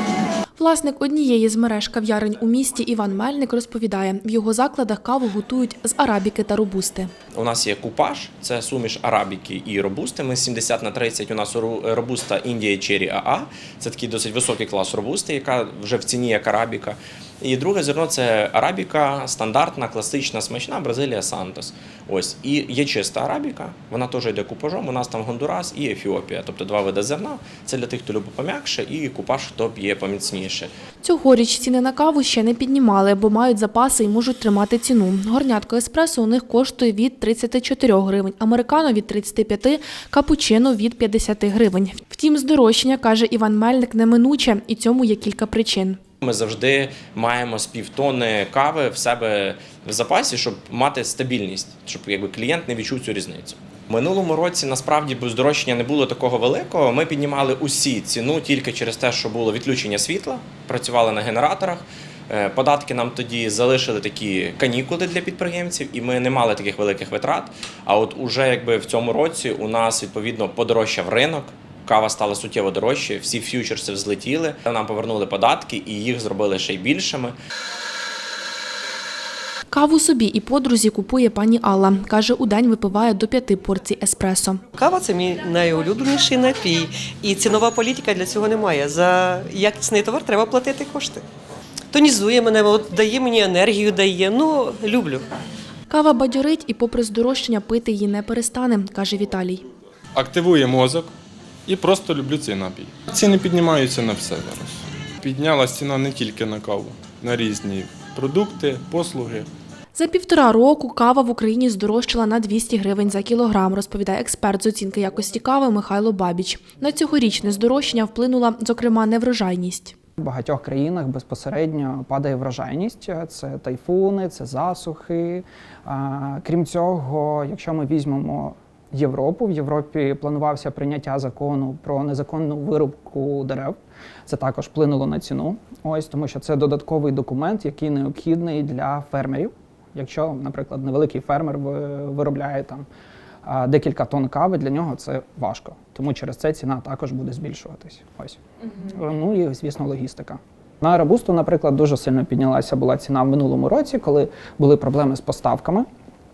Власник однієї з мереж кав'ярень у місті Іван Мельник розповідає, в його закладах каву готують з арабіки та робусти. У нас є купаж, це суміш арабіки і робусти. Ми 70 на 30, У нас робуста Індія Черрі АА. Це такий досить високий клас робусти, яка вже в ціні як арабіка. І друге зерно це арабіка, стандартна, класична, смачна Бразилія Сантос. Ось і є чиста арабіка. Вона теж йде купажом. У нас там Гондурас і Ефіопія, тобто два види зерна. Це для тих, хто любить пом'якше, і купаж, хто п'є поміцніше. Цьогоріч ціни на каву ще не піднімали, бо мають запаси і можуть тримати ціну. Горнятко еспресо у них коштує від 34 гривень, американо від 35, капучино від 50 гривень. Втім, здорожчання, каже Іван Мельник, неминуче, і цьому є кілька причин. Ми завжди маємо з півтони кави в себе в запасі, щоб мати стабільність, щоб якби клієнт не відчув цю різницю. Минулому році насправді здорожчання не було такого великого. Ми піднімали усі ціну тільки через те, що було відключення світла, працювали на генераторах. Е, Податки нам тоді залишили такі канікули для підприємців, і ми не мали таких великих витрат. А от уже якби в цьому році у нас відповідно подорожчав ринок. Кава стала суттєво дорожче, всі ф'ючерси взлетіли. Нам повернули податки і їх зробили ще й більшими. Каву собі і подрузі купує пані Алла. Каже, у день випиває до п'яти порцій еспресо. Кава це мій найулюбленіший напій, і цінова політика для цього немає. За якісний товар треба платити кошти. Тонізує мене, от дає мені енергію, дає. Ну люблю. Кава бадьорить і, попри здорожчання, пити її не перестане, каже Віталій. активує мозок і просто люблю цей напій. Ціни піднімаються на все зараз. Піднялась ціна не тільки на каву, на різні продукти, послуги. За півтора року кава в Україні здорожчала на 200 гривень за кілограм, розповідає експерт з оцінки якості кави Михайло Бабіч. На цьогорічне здорожчання вплинула, зокрема, неврожайність. В багатьох країнах безпосередньо падає врожайність. Це тайфуни, це засухи. Крім цього, якщо ми візьмемо Європу, в Європі планувався прийняття закону про незаконну вирубку дерев. Це також вплинуло на ціну. Ось тому, що це додатковий документ, який необхідний для фермерів. Якщо, наприклад, невеликий фермер виробляє там декілька тонн кави, для нього це важко. Тому через це ціна також буде збільшуватись. Ось. Ну і, звісно, логістика. На робусту, наприклад, дуже сильно піднялася була ціна в минулому році, коли були проблеми з поставками.